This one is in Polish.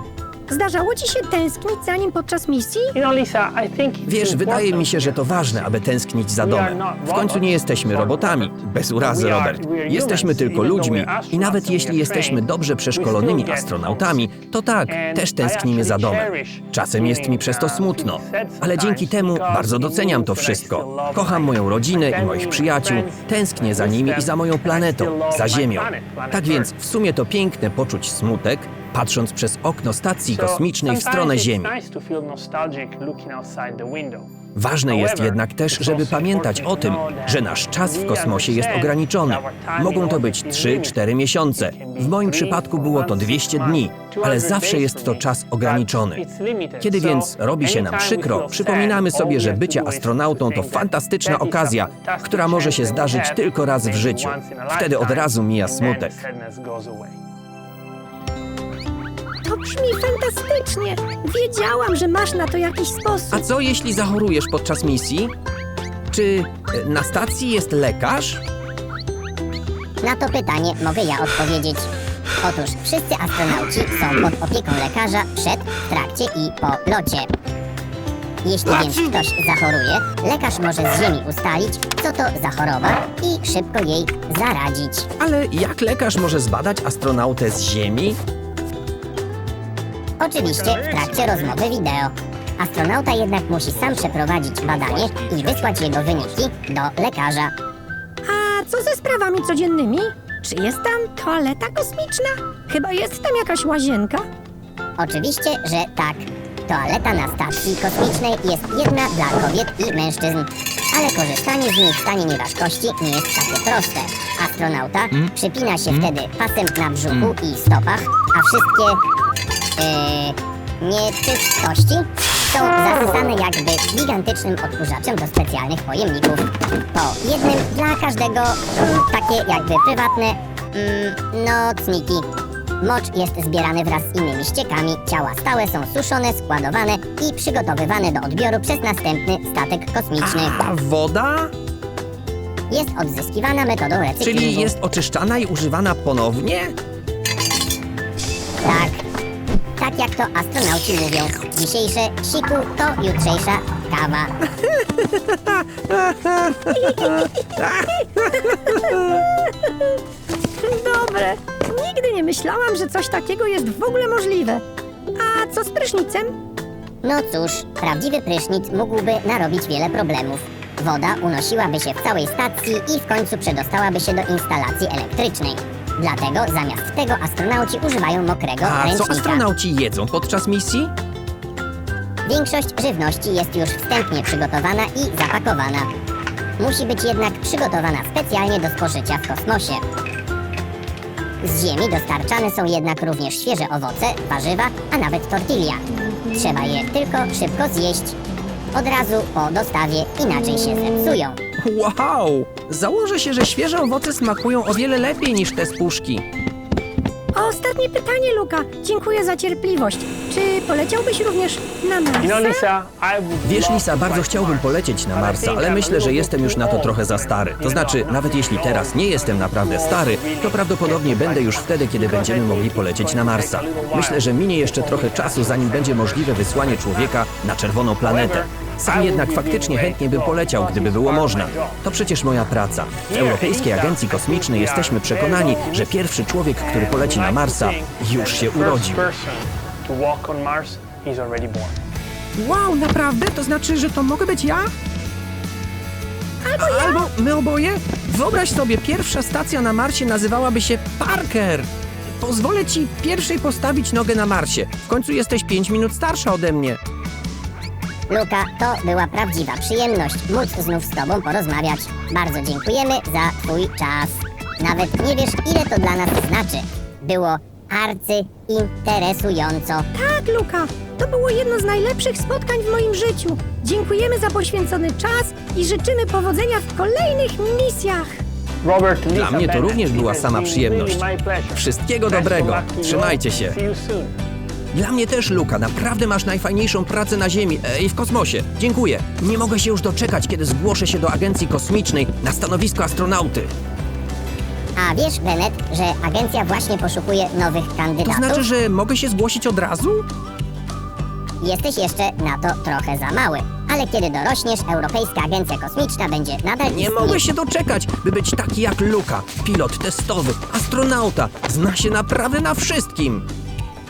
Zdarzało ci się tęsknić za nim podczas misji? Wiesz, wydaje mi się, że to ważne, aby tęsknić za domem. W końcu nie jesteśmy robotami. Bez urazy, Robert. Jesteśmy tylko ludźmi i nawet jeśli jesteśmy dobrze przeszkolonymi astronautami, to tak, też tęsknimy za domem. Czasem jest mi przez to smutno, ale dzięki temu bardzo doceniam to wszystko. Kocham moją rodzinę i moich przyjaciół, tęsknię za nimi i za moją planetą, za Ziemią. Tak więc w sumie to piękne poczuć smutek, patrząc przez okno stacji kosmicznej w stronę Ziemi. Ważne jest jednak też, żeby pamiętać o tym, że nasz czas w kosmosie jest ograniczony. Mogą to być 3-4 miesiące. W moim przypadku było to 200 dni, ale zawsze jest to czas ograniczony. Kiedy więc robi się nam przykro, przypominamy sobie, że bycie astronautą to fantastyczna okazja, która może się zdarzyć tylko raz w życiu. Wtedy od razu mija smutek. To brzmi fantastycznie. Wiedziałam, że masz na to jakiś sposób. A co jeśli zachorujesz podczas misji? Czy e, na stacji jest lekarz? Na to pytanie mogę ja odpowiedzieć. Otóż wszyscy astronauci są pod opieką lekarza przed, w trakcie i po locie. Jeśli więc ktoś zachoruje, lekarz może z Ziemi ustalić, co to za choroba i szybko jej zaradzić. Ale jak lekarz może zbadać astronautę z Ziemi? Oczywiście w trakcie rozmowy wideo. Astronauta jednak musi sam przeprowadzić badanie i wysłać jego wyniki do lekarza. A co ze sprawami codziennymi? Czy jest tam toaleta kosmiczna? Chyba jest tam jakaś łazienka. Oczywiście, że tak. Toaleta na stacji kosmicznej jest jedna dla kobiet i mężczyzn. Ale korzystanie z niej w stanie nieważkości nie jest takie proste. Astronauta przypina się wtedy pasem na brzuchu i stopach, a wszystkie yy, nieczystości są zasysane jakby gigantycznym odkurzaczem do specjalnych pojemników. Po jednym dla każdego, mm, takie jakby prywatne mm, nocniki. Mocz jest zbierany wraz z innymi ściekami, ciała stałe są suszone, składowane i przygotowywane do odbioru przez następny statek kosmiczny. A woda? Jest odzyskiwana metodą recyklingu. Czyli jest oczyszczana i używana ponownie? Tak. Tak jak to astronauci mówią. Dzisiejsze siku to jutrzejsza kawa. Dobre. Nigdy nie myślałam, że coś takiego jest w ogóle możliwe. A co z prysznicem? No cóż, prawdziwy prysznic mógłby narobić wiele problemów. Woda unosiłaby się w całej stacji i w końcu przedostałaby się do instalacji elektrycznej. Dlatego zamiast tego astronauci używają mokrego A co ręcznika. astronauci jedzą podczas misji? Większość żywności jest już wstępnie przygotowana i zapakowana. Musi być jednak przygotowana specjalnie do spożycia w kosmosie. Z Ziemi dostarczane są jednak również świeże owoce, warzywa, a nawet tortilla. Trzeba je tylko szybko zjeść. Od razu po dostawie, inaczej się zepsują. Wow! Założę się, że świeże owoce smakują o wiele lepiej niż te z puszki. O, ostatnie pytanie, Luka. Dziękuję za cierpliwość. Czy poleciałbyś również na You know, Marsa? Lisa, I would Wiesz, love Lisa, to bardzo fly chciałbym Mars, polecieć na Marsa, ale myślę, że jestem już na to trochę za stary. To znaczy, nawet jeśli teraz nie jestem naprawdę stary, to prawdopodobnie będę już wtedy, kiedy będziemy mogli polecieć na Marsa. Myślę, że minie jeszcze trochę czasu, zanim będzie możliwe wysłanie człowieka na czerwoną planetę. Sam jednak faktycznie chętnie bym poleciał, gdyby było można. To przecież moja praca. W Europejskiej Agencji Kosmicznej jesteśmy przekonani, że pierwszy człowiek, który poleci na Marsa, już się urodził. Wow, naprawdę? To znaczy, że to mogę być ja? Albo ja. Albo my oboje? Wyobraź sobie, pierwsza stacja na Marsie nazywałaby się Parker. Pozwolę ci pierwszej postawić nogę na Marsie. W końcu jesteś 5 minut starsza ode mnie. Luka, to była prawdziwa przyjemność móc znów z Tobą porozmawiać. Bardzo dziękujemy za Twój czas. Nawet nie wiesz, ile to dla nas znaczy. Było arcyinteresująco. Tak, Luka. To było jedno z najlepszych spotkań w moim życiu. Dziękujemy za poświęcony czas i życzymy powodzenia w kolejnych misjach. Robert, Lisa, Dla mnie to również była sama przyjemność. Wszystkiego dobrego. Trzymajcie się. Dla mnie też, Luka. Naprawdę masz najfajniejszą pracę na Ziemi e, i w kosmosie. Dziękuję. Nie mogę się już doczekać, kiedy zgłoszę się do Agencji Kosmicznej na stanowisko astronauty. A wiesz, Bennett, że agencja właśnie poszukuje nowych To kandydatów? znaczy, że mogę się zgłosić od razu? Jesteś jeszcze na to trochę za mały. Ale kiedy dorośniesz, Europejska Agencja Kosmiczna będzie nadal Nie istnieć. mogę się doczekać, by być taki jak Luka, pilot testowy, astronauta. Zna się naprawdę na wszystkim.